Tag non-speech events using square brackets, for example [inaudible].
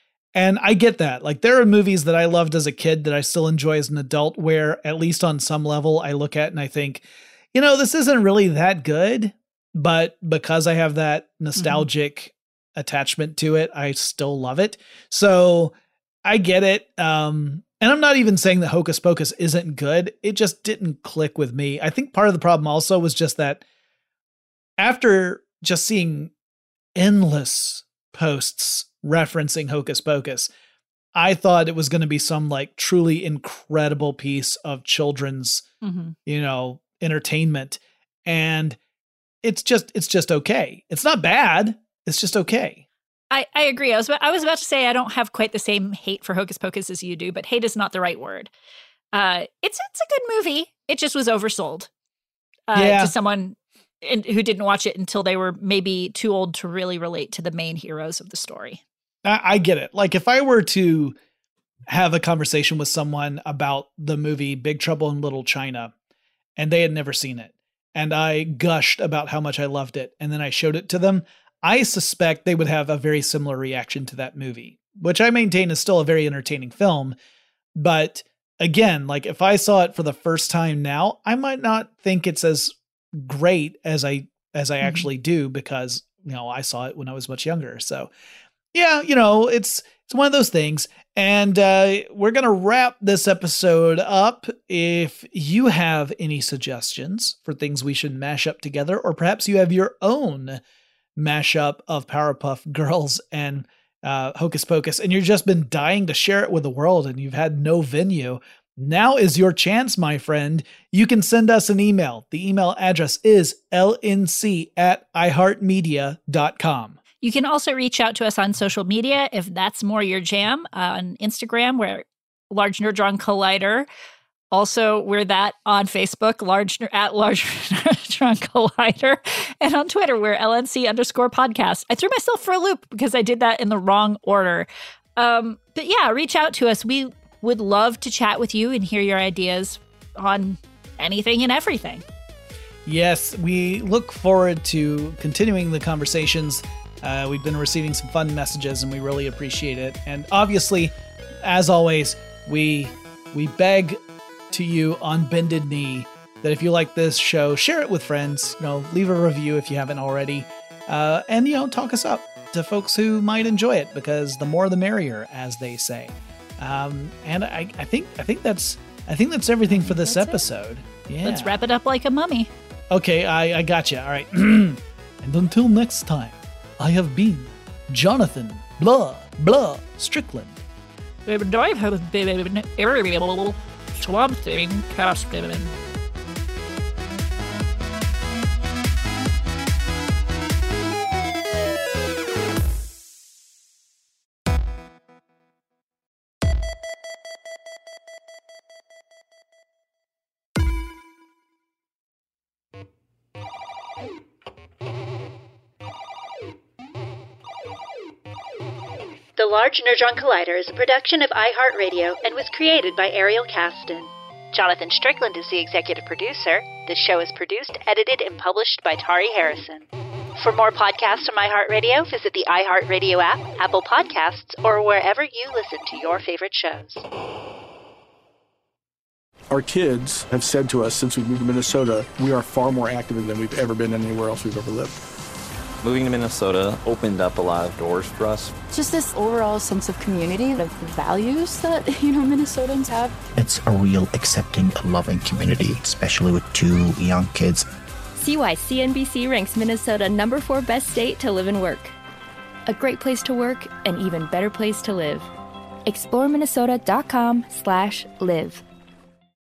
And I get that. Like, there are movies that I loved as a kid that I still enjoy as an adult, where at least on some level I look at and I think, you know, this isn't really that good, but because I have that nostalgic mm-hmm. attachment to it, I still love it. So I get it. Um, and I'm not even saying that Hocus Pocus isn't good. It just didn't click with me. I think part of the problem also was just that after just seeing endless posts referencing Hocus Pocus, I thought it was going to be some like truly incredible piece of children's, mm-hmm. you know, entertainment. And it's just it's just okay. It's not bad. It's just okay. I, I agree. I was I was about to say I don't have quite the same hate for Hocus Pocus as you do, but hate is not the right word. Uh, it's it's a good movie. It just was oversold uh, yeah. to someone in, who didn't watch it until they were maybe too old to really relate to the main heroes of the story. I, I get it. Like if I were to have a conversation with someone about the movie Big Trouble in Little China, and they had never seen it, and I gushed about how much I loved it, and then I showed it to them, I suspect they would have a very similar reaction to that movie, which I maintain is still a very entertaining film. But again, like if I saw it for the first time now, I might not think it's as great as I as I mm-hmm. actually do because you know I saw it when I was much younger. So yeah, you know it's it's one of those things. And uh, we're gonna wrap this episode up. If you have any suggestions for things we should mash up together, or perhaps you have your own mashup of Powerpuff Girls and uh, Hocus Pocus, and you've just been dying to share it with the world, and you've had no venue. Now is your chance, my friend. You can send us an email. The email address is lnc at iheartmedia.com. You can also reach out to us on social media if that's more your jam. Uh, on Instagram, where Large Nerdron Collider also, we're that on Facebook, large at large [laughs] drunk collider, and on Twitter, we're LNC underscore podcast. I threw myself for a loop because I did that in the wrong order. Um, but yeah, reach out to us. We would love to chat with you and hear your ideas on anything and everything. Yes, we look forward to continuing the conversations. Uh, we've been receiving some fun messages, and we really appreciate it. And obviously, as always, we we beg to you on bended knee that if you like this show, share it with friends. You know, leave a review if you haven't already, uh, and you know, talk us up to folks who might enjoy it because the more the merrier, as they say. Um, and I, I think I think that's I think that's everything for this episode. It. Yeah, let's wrap it up like a mummy. Okay, I I got you. All right, [clears throat] and until next time, I have been Jonathan blah blah Strickland. Swamp Large Nerdron Collider is a production of iHeartRadio and was created by Ariel Casten. Jonathan Strickland is the executive producer. The show is produced, edited, and published by Tari Harrison. For more podcasts from iHeartRadio, visit the iHeartRadio app, Apple Podcasts, or wherever you listen to your favorite shows. Our kids have said to us since we moved to Minnesota, we are far more active than we've ever been anywhere else we've ever lived. Moving to Minnesota opened up a lot of doors for us. Just this overall sense of community, of values that, [laughs] you know, Minnesotans have. It's a real accepting, loving community, especially with two young kids. See why CNBC ranks Minnesota number four best state to live and work. A great place to work, an even better place to live. ExploreMinnesota.com slash live.